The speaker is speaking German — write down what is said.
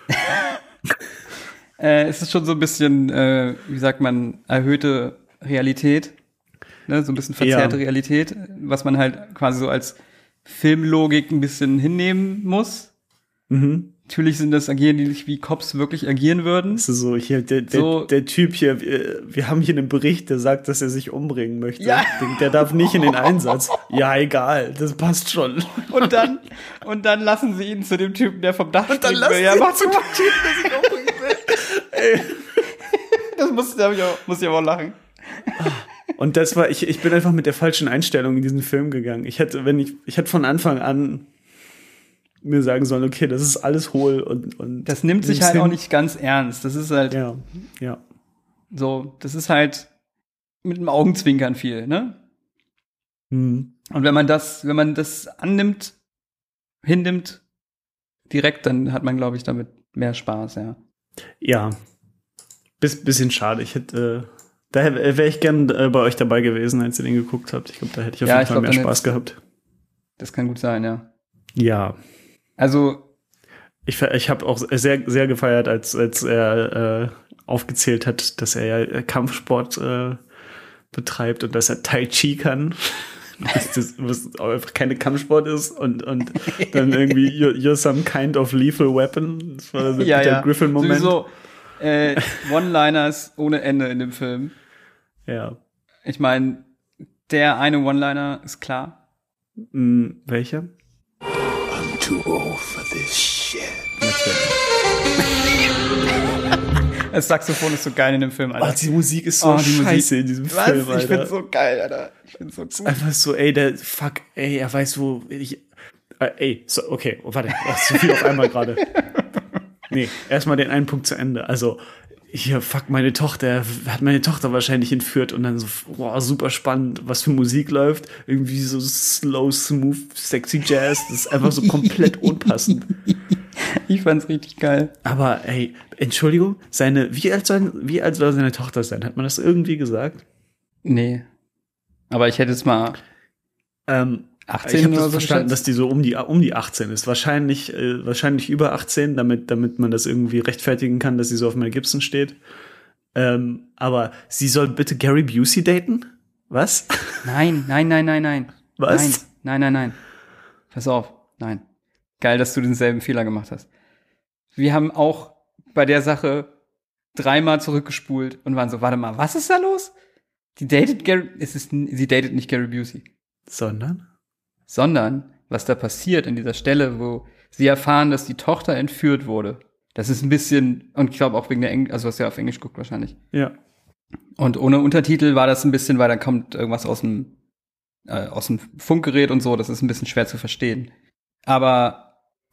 äh, es ist schon so ein bisschen, äh, wie sagt man, erhöhte Realität. Ne? So ein bisschen verzerrte Ja. Realität, was man halt quasi so als Filmlogik ein bisschen hinnehmen muss. Mhm. Natürlich sind das agieren die nicht, wie Cops wirklich agieren würden. Das ist so, hier, der, der, So. der Typ hier, wir, wir haben hier einen Bericht, der sagt, dass er sich umbringen möchte. Ja. Der, der darf nicht in den Einsatz. Ja, egal, das passt schon. Und dann, und dann lassen sie ihn zu dem Typen, der vom Dach dann springen lassen will. Ja, sie mach zu dem Typen, der sich umbringen will. Das muss, da hab ich auch, muss ich aber auch lachen. Und das war, ich, ich bin einfach mit der falschen Einstellung in diesen Film gegangen. Ich hätte, wenn ich, ich hätte von Anfang an mir sagen sollen, okay, das ist alles hohl und, und Das nimmt sich nimm's halt hin. auch nicht ganz ernst. Das ist halt Ja, ja. so, das ist halt mit einem Augenzwinkern viel, ne? Hm. Und wenn man das, wenn man das annimmt, hinnimmt, direkt, dann hat man, glaube ich, damit mehr Spaß, ja. Ja. Bis, bisschen schade. Ich hätte, äh, da wäre ich gern äh, bei euch dabei gewesen, als ihr den geguckt habt. Ich glaube, da hätte ich auf Ja, jeden ich Fall glaub, mehr dann Spaß gehabt. Das kann gut sein, ja. Ja. Also, Ich, ver- ich habe auch sehr, sehr gefeiert, als, als er äh, aufgezählt hat, dass er ja Kampfsport äh, betreibt und dass er Tai Chi kann. Was, das, was auch einfach keine Kampfsport ist und, und dann irgendwie you're, you're some kind of lethal weapon. Das war der ja, Peter ja. Griffin-Moment. Sowieso, äh, One-Liners ohne Ende in dem Film. Ja. Ich meine, der eine One-Liner ist klar. Hm, welcher? I'm too old for this shit. Das Saxophon ist so geil in dem Film, Oh, Alter. die Musik ist so Oh, die Musik- scheiße in diesem Film, Alter. ich find's so geil, Alter. Ich find's so gut. Einfach so, ey, der, fuck, ey, er weiß, wo ich. Äh, ey, so, okay, oh, warte, das ist zu viel auf einmal gerade. Nee, erstmal den einen Punkt zu Ende. Also, hier, fuck, meine Tochter, hat meine Tochter wahrscheinlich entführt und dann so, wow, super spannend, was für Musik läuft. Irgendwie so slow, smooth, sexy Jazz. Das ist einfach so komplett unpassend. Ich fand's richtig geil. Aber, ey, Entschuldigung, seine, wie alt, soll, wie alt soll seine Tochter sein? Hat man das irgendwie gesagt? Nee. Aber ich hätte es mal. Ähm, 18 ich habe oder das so verstanden, geschätzt. dass die so um die um die 18 ist. Wahrscheinlich äh, wahrscheinlich über 18, damit damit man das irgendwie rechtfertigen kann, dass sie so auf Mel Gibson steht. Ähm, aber sie soll bitte Gary Busey daten? Was? Nein, nein, nein, nein, nein. Was? Nein, nein, nein, nein. Pass auf. Nein. Geil, dass du denselben Fehler gemacht hast. Wir haben auch bei der Sache dreimal zurückgespult und waren so, warte mal, was ist da los? Die datet Gary, es ist, n- sie datet nicht Gary Busey, Sondern? sondern was da passiert in dieser Stelle, wo sie erfahren, dass die Tochter entführt wurde. Das ist ein bisschen, und ich glaube auch wegen der Englisch, also was ja auf Englisch guckt wahrscheinlich. Ja. Und ohne Untertitel war das ein bisschen, weil da kommt irgendwas aus dem, äh, aus dem Funkgerät und so, das ist ein bisschen schwer zu verstehen. Aber